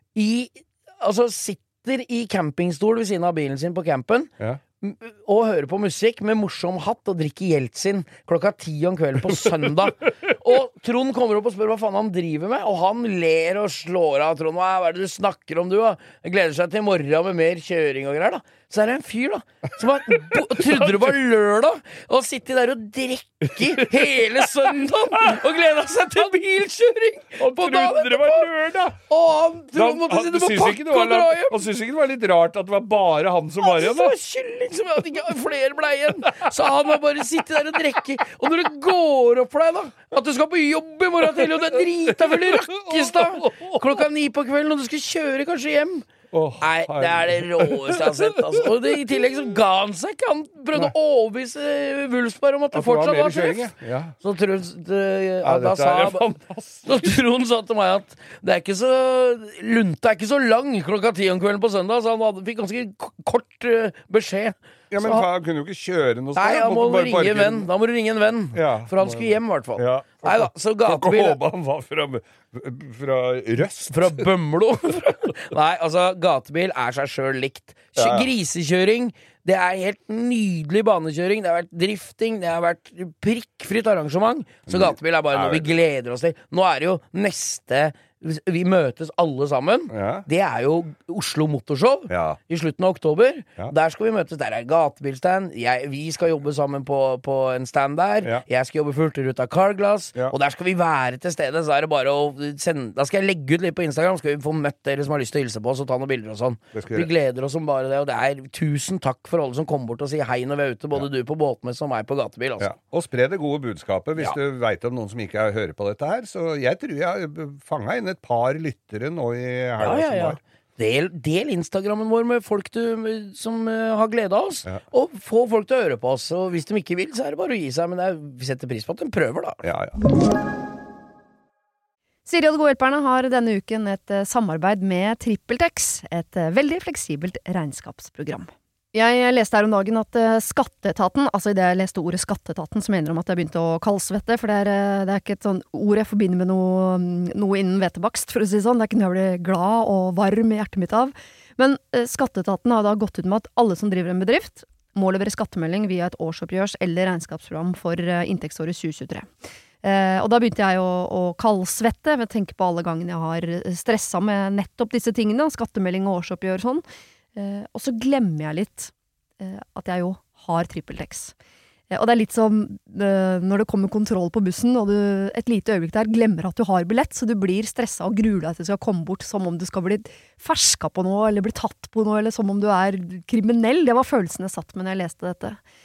i Altså sitter i campingstol ved siden av bilen sin på campen. Ja. Og høre på musikk med morsom hatt og drikke Jeltsin klokka ti om kvelden på søndag. Og Trond kommer opp og spør hva faen han driver med, og han ler og slår av. Trond, hva er det du snakker om, du? da? Gleder seg til i morgen med mer kjøring og greier. da Så er det en fyr da som var, trodde det var lørdag, og sitter der og drikker hele søndagen og gleda seg til bilkjøring! på Trodde det var lørdag! Og han Han, måtte sitte på pakke og dra hjem. han syntes ikke det var litt rart at det var bare han som var Han igjen? Han kylling som at ikke flere ble igjen. Så han må bare sitte der og drikke. Og når det går opp for deg, da, at du skal på jobb i morgen tidlig, og det er drita full i Rakkestad klokka ni på kvelden, og du skal kjøre kanskje hjem Åh, Nei, det er det råeste jeg har sett. Altså. Og det, i tillegg så ga han seg ikke. Han prøvde å overbevise Wulfsberg om at det At fortsatt var sjef. ja. Så Trond det, ja, da sa så Trond sa til meg at det er ikke så lunta er ikke så lang klokka ti om kvelden på søndag, så han hadde, fikk ganske kort uh, beskjed. Ja, men han- han kunne jo ikke kjøre noe sted. Nei, Han må ringe en venn. Da må du ringe en venn. Ja. For han skulle hjem, i hvert fall. Ja. Nei da, så gatebil håpe han var fra, fra Røst. Fra Bømlo. Nei, altså, gatebil er seg sjøl likt. Ja. Grisekjøring, det er helt nydelig banekjøring. Det har vært drifting, det har vært prikkfritt arrangement. Så gatebil er bare noe vi gleder oss til. Nå er det jo neste Vi møtes alle sammen. Ja. Det er jo Oslo Motorshow. Ja. i slutten av oktober. Ja. Der skal vi møtes. Der er gatebilstand. Jeg, vi skal jobbe sammen på, på en stand der. Jeg skal jobbe Hurtigruta Carglass. Og der skal vi være til stede. Så er det bare å sende Da skal jeg legge ut litt på Instagram. Skal vi få møtt dere som har lyst til å hilse på oss og ta noen bilder og sånn. Vi gleder oss som bare det. Og det er tusen takk for alle som kommer bort og sier hei når vi er ute. Både du på båtmesse og meg på gatebil. Altså. Og spre det gode budskapet hvis du veit om noen som ikke er- hører på dette her. Så jeg tror jeg fanga inn et par lyttere nå i Ja, helga ja, som var. Del, del Instagrammen vår med folk du, som uh, har glede av oss. Ja. Og få folk til å høre på oss. Og hvis de ikke vil, så er det bare å gi seg. Men er, vi setter pris på at de prøver, da. Ja, ja. Siri og de gode hjelperne har denne uken et eh, samarbeid med TrippelTex, et eh, veldig fleksibelt regnskapsprogram. Jeg leste her om dagen at eh, Skatteetaten, altså idet jeg leste ordet Skatteetaten, så mener de at jeg begynte å kaldsvette, for det er, eh, det er ikke et sånn ord jeg forbinder med noe, mm, noe innen hvetebakst, for å si det sånn. Det er ikke noe jeg blir glad og varm i hjertet mitt av. Men eh, Skatteetaten har da gått ut med at alle som driver en bedrift, må levere skattemelding via et årsoppgjørs- eller regnskapsprogram for inntektsåret 2023. Eh, og da begynte jeg å, å kaldsvette ved å tenke på alle gangene jeg har stressa med nettopp disse tingene, skattemelding og årsoppgjør og sånn. Eh, og så glemmer jeg litt eh, at jeg jo har TrippelTex. Eh, og det er litt som eh, når det kommer kontroll på bussen, og du et lite øyeblikk der glemmer at du har billett, så du blir stressa og gruer deg til du skal komme bort som om du skal bli ferska på noe, eller bli tatt på noe, eller som om du er kriminell. Det var følelsen jeg satt med når jeg leste dette.